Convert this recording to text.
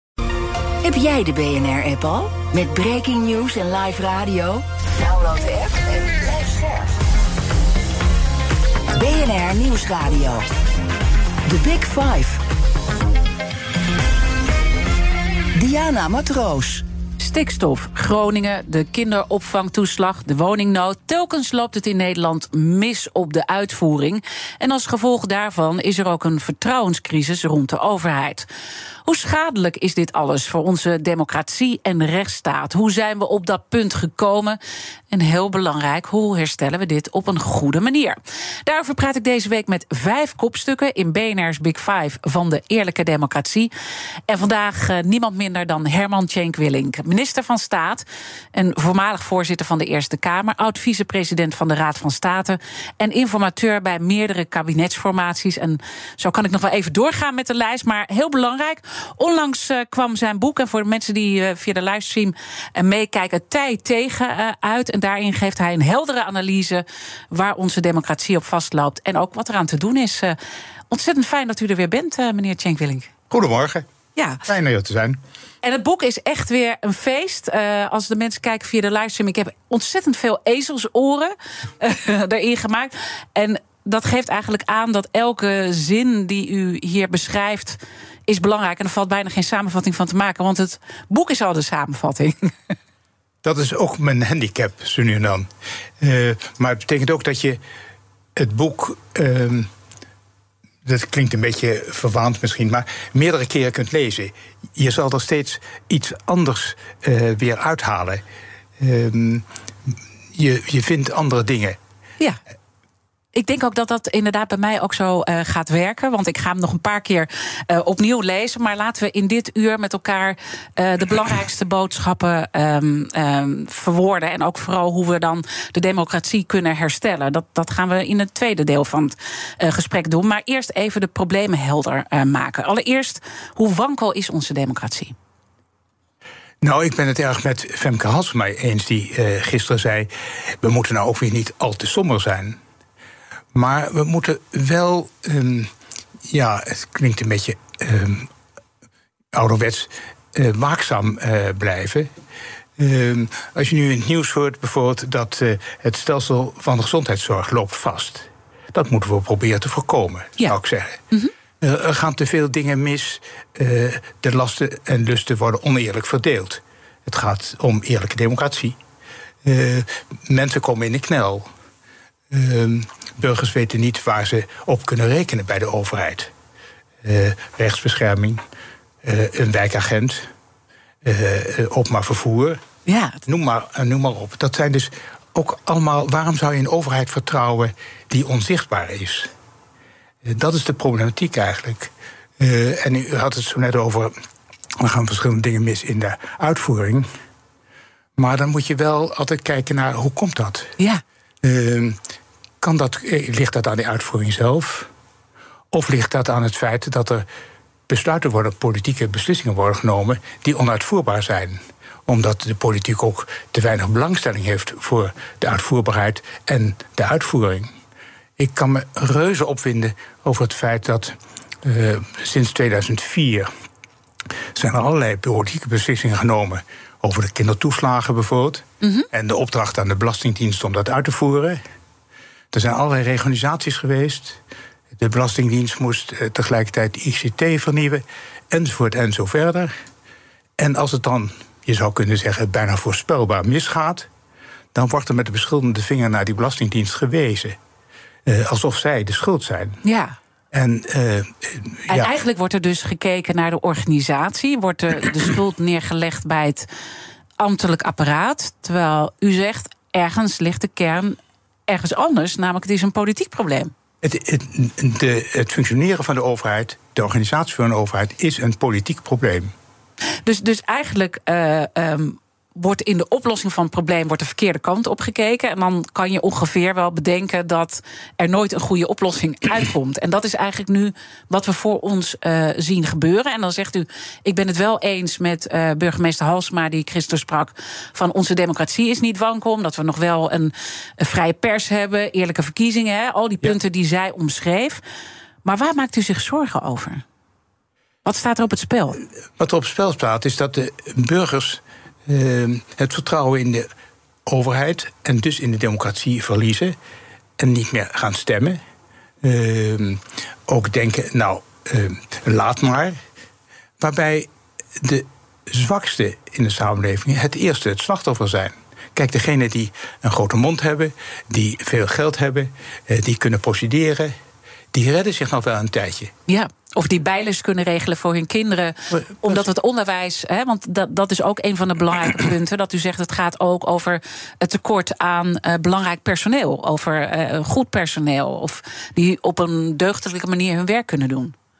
Heb jij de BNR-app al? Met breaking news en live radio? Download de app en. BNR Nieuwsradio. The Big Five. Diana Matroos. Stikstof, Groningen, de kinderopvangtoeslag, de woningnood. Telkens loopt het in Nederland mis op de uitvoering. En als gevolg daarvan is er ook een vertrouwenscrisis rond de overheid. Hoe schadelijk is dit alles voor onze democratie en rechtsstaat? Hoe zijn we op dat punt gekomen? En heel belangrijk, hoe herstellen we dit op een goede manier? Daarover praat ik deze week met vijf kopstukken in BNR's Big Five van de eerlijke democratie. En vandaag uh, niemand minder dan Herman Tjenk Willink, minister van Staat en voormalig voorzitter van de Eerste Kamer, oud vicepresident van de Raad van State en informateur bij meerdere kabinetsformaties. En zo kan ik nog wel even doorgaan met de lijst, maar heel belangrijk. Onlangs uh, kwam zijn boek, en voor de mensen die uh, via de livestream uh, meekijken, Tijd tegen uit. En daarin geeft hij een heldere analyse waar onze democratie op vastloopt. En ook wat eraan te doen is. ontzettend fijn dat u er weer bent, meneer Cenk Willink. Goedemorgen. Ja. Fijn er te zijn. En het boek is echt weer een feest. Uh, als de mensen kijken via de livestream. Ik heb ontzettend veel ezelsoren uh, erin gemaakt. En dat geeft eigenlijk aan dat elke zin die u hier beschrijft is belangrijk. En er valt bijna geen samenvatting van te maken, want het boek is al de samenvatting. Dat is ook mijn handicap, zo nu en dan. Uh, maar het betekent ook dat je het boek. Uh, dat klinkt een beetje verwaand misschien, maar meerdere keren kunt lezen. Je zal er steeds iets anders uh, weer uithalen. Ehm, je, je vindt andere dingen. Ja. Ik denk ook dat dat inderdaad bij mij ook zo uh, gaat werken. Want ik ga hem nog een paar keer uh, opnieuw lezen. Maar laten we in dit uur met elkaar uh, de belangrijkste boodschappen um, um, verwoorden. En ook vooral hoe we dan de democratie kunnen herstellen. Dat, dat gaan we in het tweede deel van het gesprek doen. Maar eerst even de problemen helder maken. Allereerst, hoe wankel is onze democratie? Nou, ik ben het erg met Femke Halsema eens, die gisteren zei... we moeten nou ook weer niet al te somber zijn... Maar we moeten wel, um, ja, het klinkt een beetje um, ouderwets, uh, waakzaam uh, blijven. Um, als je nu in het nieuws hoort bijvoorbeeld dat uh, het stelsel van de gezondheidszorg loopt vast. Dat moeten we proberen te voorkomen, ja. zou ik zeggen. Mm -hmm. Er gaan te veel dingen mis. de lasten en lusten worden oneerlijk verdeeld. Het gaat om eerlijke democratie. mensen komen in de knel. Burgers weten niet waar ze op kunnen rekenen bij de overheid. Uh, rechtsbescherming, uh, een wijkagent, openbaar vervoer. Ja. Noem, maar, noem maar op. Dat zijn dus ook allemaal. Waarom zou je een overheid vertrouwen die onzichtbaar is? dat is de problematiek eigenlijk. en u had het zo net over. Er gaan verschillende dingen mis in de uitvoering. Maar dan moet je wel altijd kijken naar hoe komt dat? Ja. Uh, kan dat, ligt dat aan de uitvoering zelf? Of ligt dat aan het feit dat er besluiten worden, politieke beslissingen worden genomen die onuitvoerbaar zijn? Omdat de politiek ook te weinig belangstelling heeft voor de uitvoerbaarheid en de uitvoering. Ik kan me reuze opwinden over het feit dat uh, sinds 2004 zijn er allerlei politieke beslissingen genomen over de kindertoeslagen bijvoorbeeld. Mm -hmm. En de opdracht aan de Belastingdienst om dat uit te voeren. Er zijn allerlei reorganisaties geweest. De Belastingdienst moest tegelijkertijd ICT vernieuwen, enzovoort en zo verder. En als het dan, je zou kunnen zeggen, bijna voorspelbaar misgaat, dan wordt er met de beschuldigende vinger naar die Belastingdienst gewezen. Uh, alsof zij de schuld zijn. Ja. En, uh, en ja. eigenlijk wordt er dus gekeken naar de organisatie, wordt de, de schuld neergelegd bij het ambtelijk apparaat. Terwijl u zegt, ergens ligt de kern ergens anders, namelijk het is een politiek probleem. Het, het, de, het functioneren van de overheid, de organisatie van de overheid, is een politiek probleem. Dus, dus eigenlijk uh, um, wordt in de oplossing van het probleem wordt de verkeerde kant op gekeken. En dan kan je ongeveer wel bedenken dat er nooit een goede oplossing uitkomt. En dat is eigenlijk nu wat we voor ons uh, zien gebeuren. En dan zegt u, ik ben het wel eens met uh, burgemeester Halsma, die gisteren sprak, van onze democratie is niet wankel, omdat we nog wel een, een vrije pers hebben, eerlijke verkiezingen, hè, al die punten die zij omschreef. Maar waar maakt u zich zorgen over? Wat staat er op het spel? Wat er op het spel staat is dat de burgers het vertrouwen in de overheid en dus in de democratie verliezen en niet meer gaan stemmen. Uh, ook denken, nou, uh, laat maar. Waarbij de zwakste in de samenleving het eerste het slachtoffer zijn. Kijk, degene die een grote mond hebben, die veel geld hebben, eh, die kunnen procederen, die redden zich nog wel een tijdje. Ja. Of die bijles kunnen regelen voor hun kinderen. Omdat het onderwijs, hè, want dat, dat is ook een van de belangrijke punten. Dat u zegt het gaat ook over het tekort aan uh, belangrijk personeel. Over uh, goed personeel. Of die op een deugdelijke manier hun werk kunnen doen.